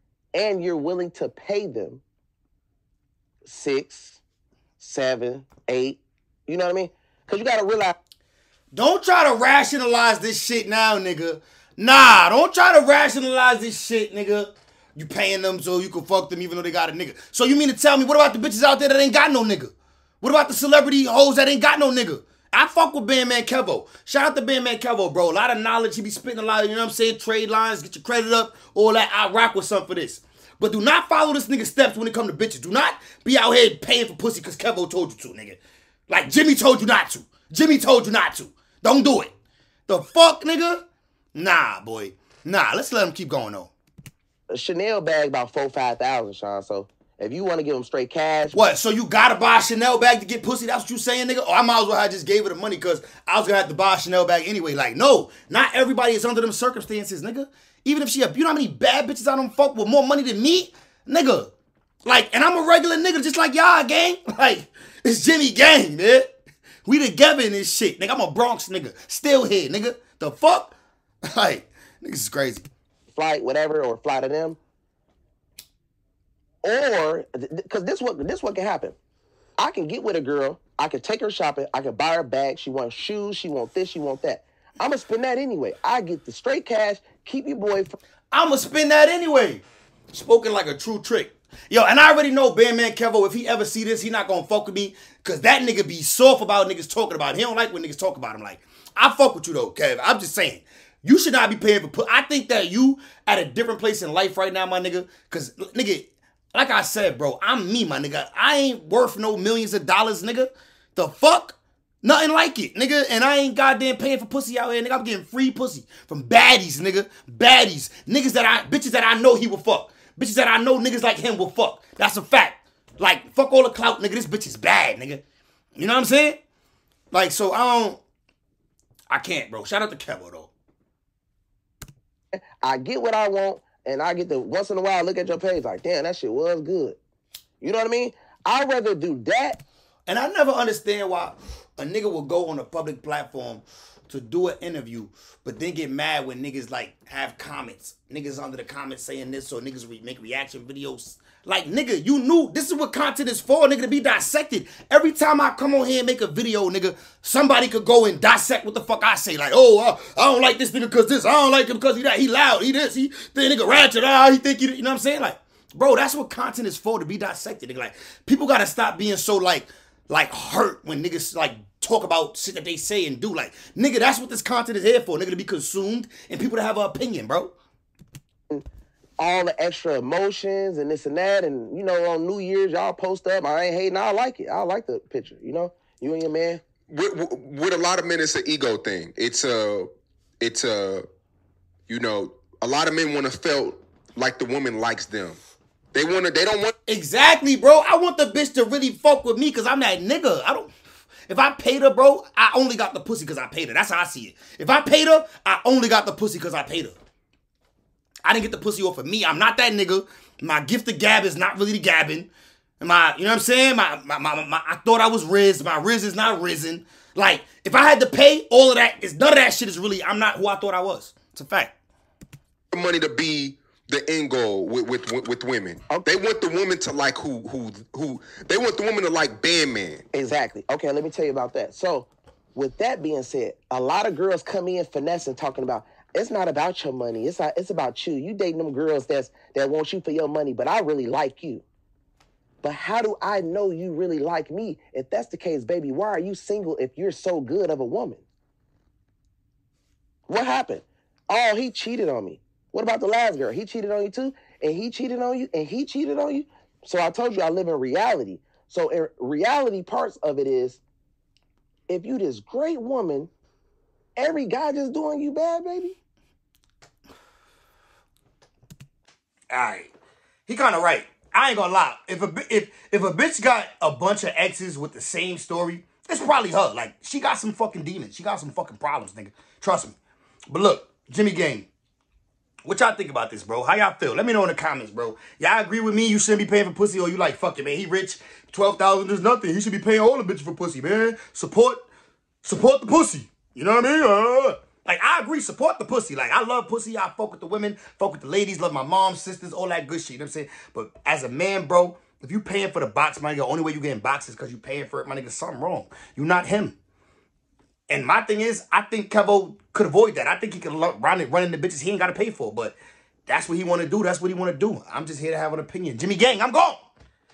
and you're willing to pay them six, seven, eight, you know what I mean? Because you got to realize. Don't try to rationalize this shit now, nigga. Nah, don't try to rationalize this shit, nigga. You paying them so you can fuck them even though they got a nigga. So you mean to tell me, what about the bitches out there that ain't got no nigga? What about the celebrity hoes that ain't got no nigga? I fuck with Bandman Kevo. Shout out to Bandman Kevo, bro. A lot of knowledge. He be spitting a lot of, you know what I'm saying, trade lines, get your credit up, all that. I rock with some for this. But do not follow this nigga steps when it come to bitches. Do not be out here paying for pussy because Kevo told you to, nigga. Like Jimmy told you not to. Jimmy told you not to. Don't do it. The fuck, nigga? Nah, boy. Nah, let's let him keep going though. A Chanel bag about four, five thousand, Sean. So if you want to give him straight cash. What? So you gotta buy a Chanel bag to get pussy? That's what you saying, nigga? Or I might as well have just gave her the money because I was gonna have to buy a Chanel bag anyway. Like, no, not everybody is under them circumstances, nigga. Even if she a, you know how many bad bitches I don't fuck with more money than me? Nigga. Like, and I'm a regular nigga just like y'all, gang. Like, it's Jimmy gang, man. We together in this shit. Nigga, I'm a Bronx nigga. Still here, nigga. The fuck? Like, niggas is crazy. Flight, whatever, or fly to them. Or, because this what this what can happen. I can get with a girl. I can take her shopping. I can buy her bag. She wants shoes. She want this. She want that. I'm gonna spend that anyway. I get the straight cash. Keep your boy. I'm gonna spend that anyway. Spoken like a true trick. Yo, and I already know Bandman Kevo, if he ever see this, he not gonna fuck with me. Cause that nigga be soft about niggas talking about him. He don't like when niggas talk about him. Like, I fuck with you though, Kev. I'm just saying. You should not be paying for put. I think that you at a different place in life right now, my nigga. Cause nigga, like I said, bro, I'm me, my nigga. I ain't worth no millions of dollars, nigga. The fuck? Nothing like it, nigga. And I ain't goddamn paying for pussy out here, nigga. I'm getting free pussy from baddies, nigga. Baddies. Niggas that I, bitches that I know he will fuck. Bitches that I know niggas like him will fuck. That's a fact. Like, fuck all the clout, nigga. This bitch is bad, nigga. You know what I'm saying? Like, so I don't, I can't, bro. Shout out to Kevo, though. I get what I want, and I get to once in a while look at your page like, damn, that shit was good. You know what I mean? I'd rather do that. And I never understand why a nigga will go on a public platform to do an interview, but then get mad when niggas like have comments. Niggas under the comments saying this or niggas re- make reaction videos. Like, nigga, you knew this is what content is for, nigga, to be dissected. Every time I come on here and make a video, nigga, somebody could go and dissect what the fuck I say. Like, oh, uh, I don't like this nigga because this. I don't like him because he that. He loud. He this. He the nigga ratchet. Ah, he think he. You know what I'm saying? Like, bro, that's what content is for to be dissected. Nigga. Like, people gotta stop being so like, like hurt when niggas like talk about shit that they say and do. Like, nigga, that's what this content is here for. Nigga, to be consumed and people to have an opinion, bro all the extra emotions and this and that. And you know, on New Year's, y'all post up. I ain't hating. I like it. I like the picture. You know, you and your man. With, with a lot of men, it's an ego thing. It's a, it's a, you know, a lot of men want to feel like the woman likes them. They want to. They don't want. Exactly, bro. I want the bitch to really fuck with me because I'm that nigga. I don't. If I paid her, bro, I only got the pussy because I paid her. That's how I see it. If I paid her, I only got the pussy because I paid her. I didn't get the pussy off of me. I'm not that nigga. My gift of gab is not really the gabbing. My, you know what I'm saying? My, my, my, my, I thought I was riz. My riz is not risen. Like, if I had to pay all of that, is none of that shit is really. I'm not who I thought I was. It's a fact. Money to be the end goal with with with women. They want the woman to like who who who. They want the woman to like Bandman. Exactly. Okay, let me tell you about that. So, with that being said, a lot of girls come in finessing, talking about it's not about your money. It's not, it's about you. You dating them girls that's that want you for your money, but I really like you. But how do I know you really like me? If that's the case, baby, why are you single if you're so good of a woman? What happened? Oh, he cheated on me. What about the last girl? He cheated on you too? And he cheated on you? And he cheated on you? So I told you I live in reality. So in reality parts of it is if you this great woman, every guy just doing you bad, baby. All right, he kind of right. I ain't gonna lie. If a if if a bitch got a bunch of exes with the same story, it's probably her. Like she got some fucking demons. She got some fucking problems, nigga. Trust me. But look, Jimmy Gang. What y'all think about this, bro? How y'all feel? Let me know in the comments, bro. Y'all agree with me? You shouldn't be paying for pussy, or you like, fuck it, man. He rich, twelve thousand is nothing. He should be paying all the bitches for pussy, man. Support, support the pussy. You know what I mean? Uh, like, I agree, support the pussy. Like, I love pussy. I fuck with the women, fuck with the ladies, love my mom, sisters, all that good shit. You know what I'm saying? But as a man, bro, if you paying for the box, my nigga, the only way you getting boxes because you paying for it, my nigga, something wrong. You not him. And my thing is, I think Kevo could avoid that. I think he could run it, running the bitches he ain't got to pay for. But that's what he want to do. That's what he want to do. I'm just here to have an opinion. Jimmy Gang, I'm gone.